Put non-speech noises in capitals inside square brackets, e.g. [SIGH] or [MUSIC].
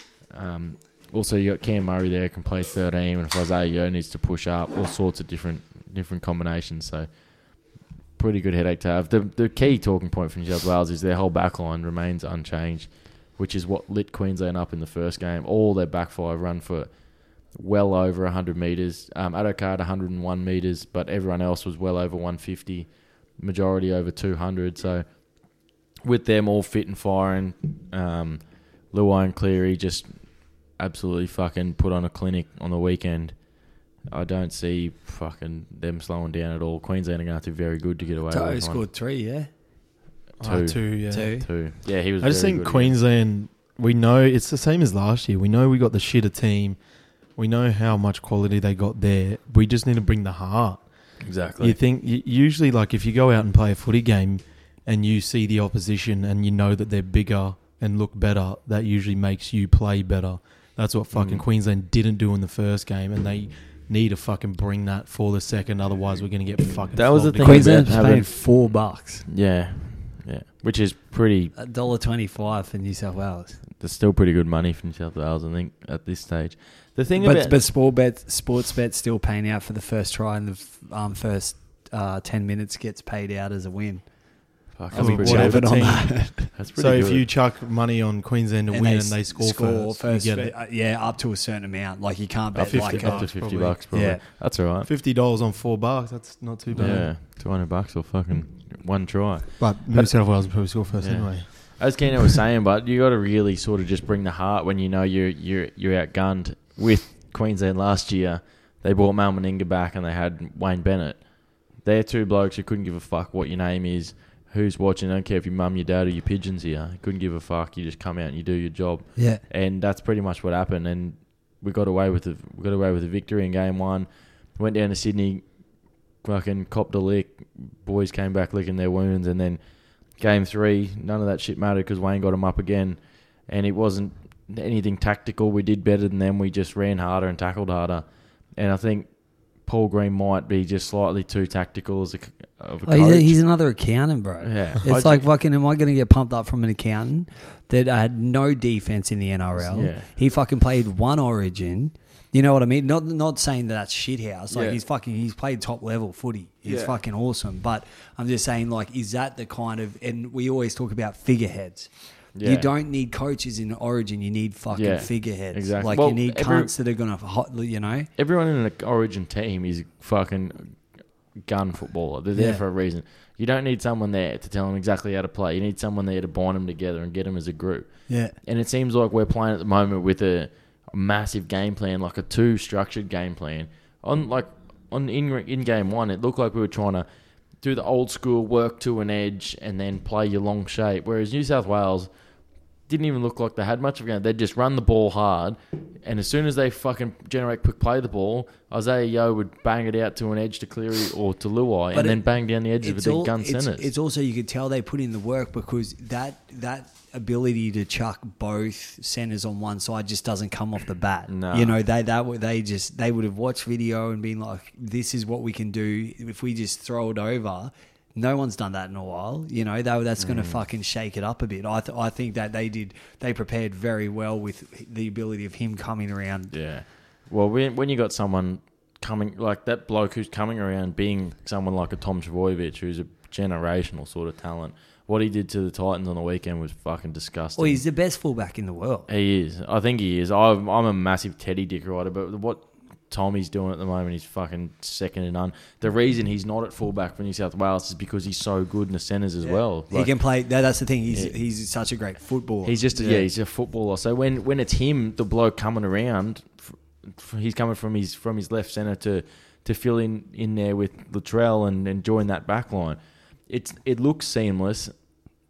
Um, also, you got Cam Murray there can play 13, and Fazio needs to push up. All sorts of different different combinations. So pretty good headache to have. The the key talking point for New South Wales is their whole back line remains unchanged, which is what lit Queensland up in the first game. All their back five run for well over 100 metres. Um, Adokar 101 metres, but everyone else was well over 150, majority over 200. So with them all fit and firing, um, Luai and Cleary just absolutely fucking put on a clinic on the weekend. I don't see fucking them slowing down at all. Queensland are going to have to be very good to get away Toto with this one. scored three, yeah? Oh, Two. two, yeah. Two. Two. Yeah, he was. I just very think good. Queensland. We know it's the same as last year. We know we got the shitter team. We know how much quality they got there. We just need to bring the heart. Exactly. You think y- usually, like if you go out and play a footy game, and you see the opposition, and you know that they're bigger and look better, that usually makes you play better. That's what fucking Mm. Queensland didn't do in the first game, and they need to fucking bring that for the second. Otherwise, we're gonna get fucking. That was the thing flogged again. Queensland's about paying having- four bucks. Yeah, yeah. Which is pretty. A dollar twenty-five for New South Wales. That's still pretty good money for New South Wales, I think, at this stage. The thing but, about but sport bet, sports bet still paying out for the first try and the f- um, first uh, 10 minutes gets paid out as a win. Fuck, I that's, mean, pretty whatever good. Jumping on team- [LAUGHS] that. that's pretty So good. if you chuck money on Queensland to win and s- they score, first, you get it. uh, yeah, up to a certain amount. Like you can't Uh, bet 50, like up to a, bucks, fifty probably. bucks, probably. Yeah. That's all right. Fifty dollars on four bucks. That's not too bad. Yeah, two hundred bucks or fucking one try. But New But- South Wales will probably score first Yeah. anyway. As Keno was saying, but you got to really sort of just bring the heart when you know you're you're you're outgunned with Queensland last year, they brought Mal Meninga back and they had Wayne Bennett. They're two blokes who couldn't give a fuck what your name is, who's watching. Don't care if your mum, your dad, or your pigeons here. Couldn't give a fuck. You just come out and you do your job, Yeah. and that's pretty much what happened. And we got away with the we got away with a victory in game one. Went down to Sydney, fucking copped a lick. Boys came back licking their wounds, and then game three, none of that shit mattered because Wayne got him up again, and it wasn't anything tactical. We did better than them. We just ran harder and tackled harder, and I think Paul Green might be just slightly too tactical as a, c- of a Oh, he's, coach. a, he's another accountant, bro. Yeah. It's I like ju- fucking. Am I going to get pumped up from an accountant that had no defense in the NRL? Yeah. He fucking played one Origin. You know what I mean? Not not saying that that's shit house. Like Yeah. he's fucking. He's played top level footy. He's Yeah. fucking awesome. But I'm just saying, like, is that the kind of? And we always talk about figureheads. Yeah. You don't need coaches in Origin. You need fucking Yeah. figureheads. Exactly. Like Well, you need every- cunts that are gonna, hot, you know. everyone in an Origin team is fucking gun footballer. They're there Yeah. for a reason. You don't need someone there to tell them exactly how to play. You need someone there to bind them together and get them as a group. Yeah. And it seems like we're playing at the moment with a massive game plan, like a two structured game plan. On like on in in game one, it looked like we were trying to do the old school work to an edge and then play your long shape. Whereas New South Wales didn't even look like they had much of a game. They'd just run the ball hard, and as soon as they fucking generate quick play of the ball, Isaiah Yo would bang it out to an edge to Cleary or to Luai, But and it- then bang down the edges with it's, the all- gun it's, centers. it's also you could tell they put in the work because that that ability to chuck both centers on one side just doesn't come off the bat. No. You know they that were- they just they would have watched video and been like, this is what we can do if we just throw it over. No one's done that in a while, you know. Though that's Mm. going to fucking shake it up a bit. I th- I think that they did. They prepared very well with the ability of him coming around. Yeah. Well, when, when you got someone coming like that bloke who's coming around being someone like a Tom Trbojevic, who's a generational sort of talent, what he did to the Titans on the weekend was fucking disgusting. Well, he's the best fullback in the world. he is. I think he is. I'm, I'm a massive Teddy Dick rider, but what Tommy's doing at the moment, he's fucking second to none. The reason he's not at fullback for New South Wales is because he's so good in the centres as well. he Like, can play. That, that's the thing. He's Yeah. he's such a great footballer. He's just a, yeah. he's a footballer. So when when it's him, the bloke coming around, f- f- he's coming from his from his left center to to fill in in there with Latrell and and join that back line. It's it looks seamless